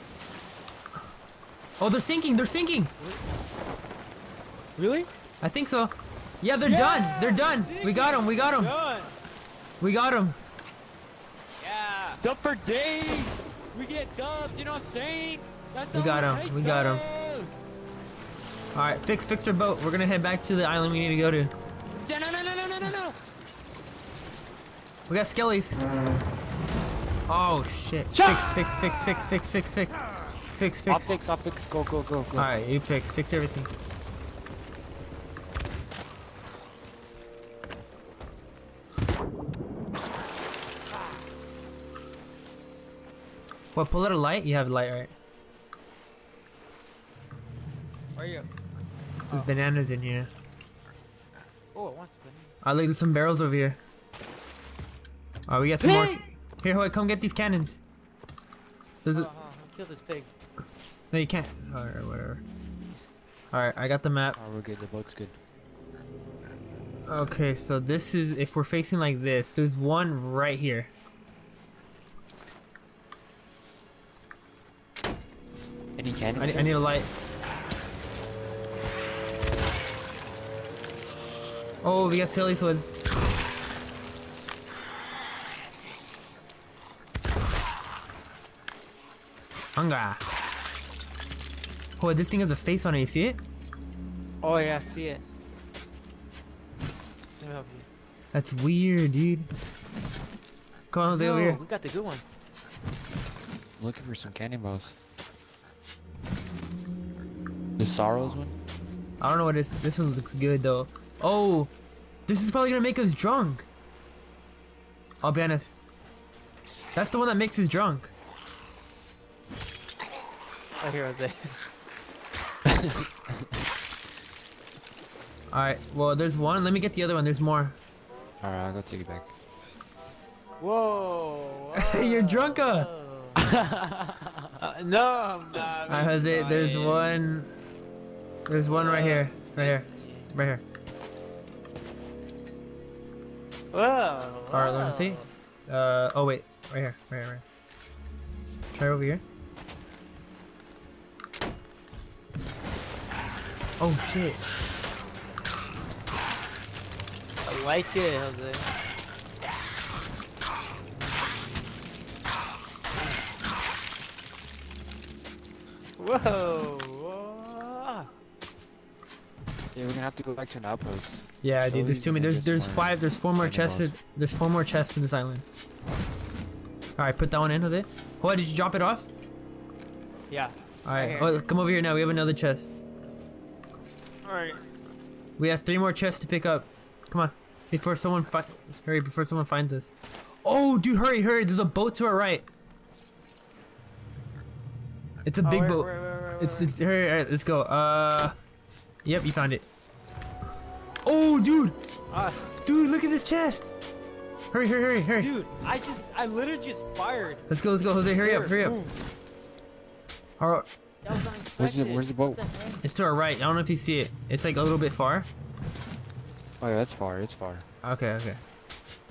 Oh, they're sinking. They're sinking. Really? I think so. Yeah, they're done. They're done. We got them. We got them. Done. We got them. Yeah. Dub for days! We get dubbed, you know what I'm saying? That's We got take we got 'em. dubs. Alright, fix fix their boat. We're gonna head back to the island we need to go to. No, no, no, no, no, no, no! We got skellies. Oh shit. Shot! Fix, fix, fix, fix, fix, fix, fix. Fix, I'll fix. fix, I'll fix. Go, go, go, go. Alright, you fix. Fix everything. What, pull out a light? You have light, right? Where are you? There's oh. bananas in here. Oh, it wants to. I ah, look, there's some barrels over here. Oh, we got some more. Pig! Here, Hoy, come get these cannons. There's Hold a, on, hold on, I'll kill this pig. no, you can't. Alright, whatever. Alright, I got the map. Oh, we're good. The boat's good. Okay, so this is, if we're facing like this, there's one right here. Any cannons? I, need- I need a light. Oh, we got Silly's wood. Hunger. Oh, this thing has a face on it. You see it? Oh yeah, I see it. Let me help you. That's weird, dude. Come on, Jose, over here. We got the good one. I'm looking for some cannonballs. The Sorrows one? I don't know what this. This one looks good though. Oh, this is probably gonna make us drunk. I'll be honest. That's the one that makes us drunk. Oh, here, Jose. All right. Well, there's one. Let me get the other one. There's more. Alright, I'll go take it back. Whoa. You're drunker. uh, no, I'm not. All right, Jose. There's one. There's one right here. Right here. Right here. Whoa. All right. Let me see. Uh. Oh wait. Right here. Right here. Right. Here. Try over here. Oh shit. I like it, Jose. Whoa. whoa. Yeah, we're gonna have to go back to an outpost. Yeah, dude. There's too many. There's there's five. There's four more chests. cannonballs. There's four more chests in this island. All right, put that one in with it. What? Did you drop it off? Yeah. All right. here. Oh, come over here now. We have another chest. Alright. We have three more chests to pick up. Come on. Before someone fi- hurry, before someone finds us. Oh, dude, hurry, hurry. There's a boat to our right. It's a Oh, big where- boat. where- where- where- It's, it's hurry, hurry, let's go. Uh, yep, you found it. Oh, dude, Ah, dude, look at this chest. Hurry, hurry, hurry, hurry. dude, I just, I literally just fired. Let's go, let's go, Jose. Hurry up, hurry up. boom. All right, Where's the- where's the boat? What the heck? it's to our right. I don't know if you see it. It's like a little bit far. Oh yeah, that's far. It's far. Okay, okay.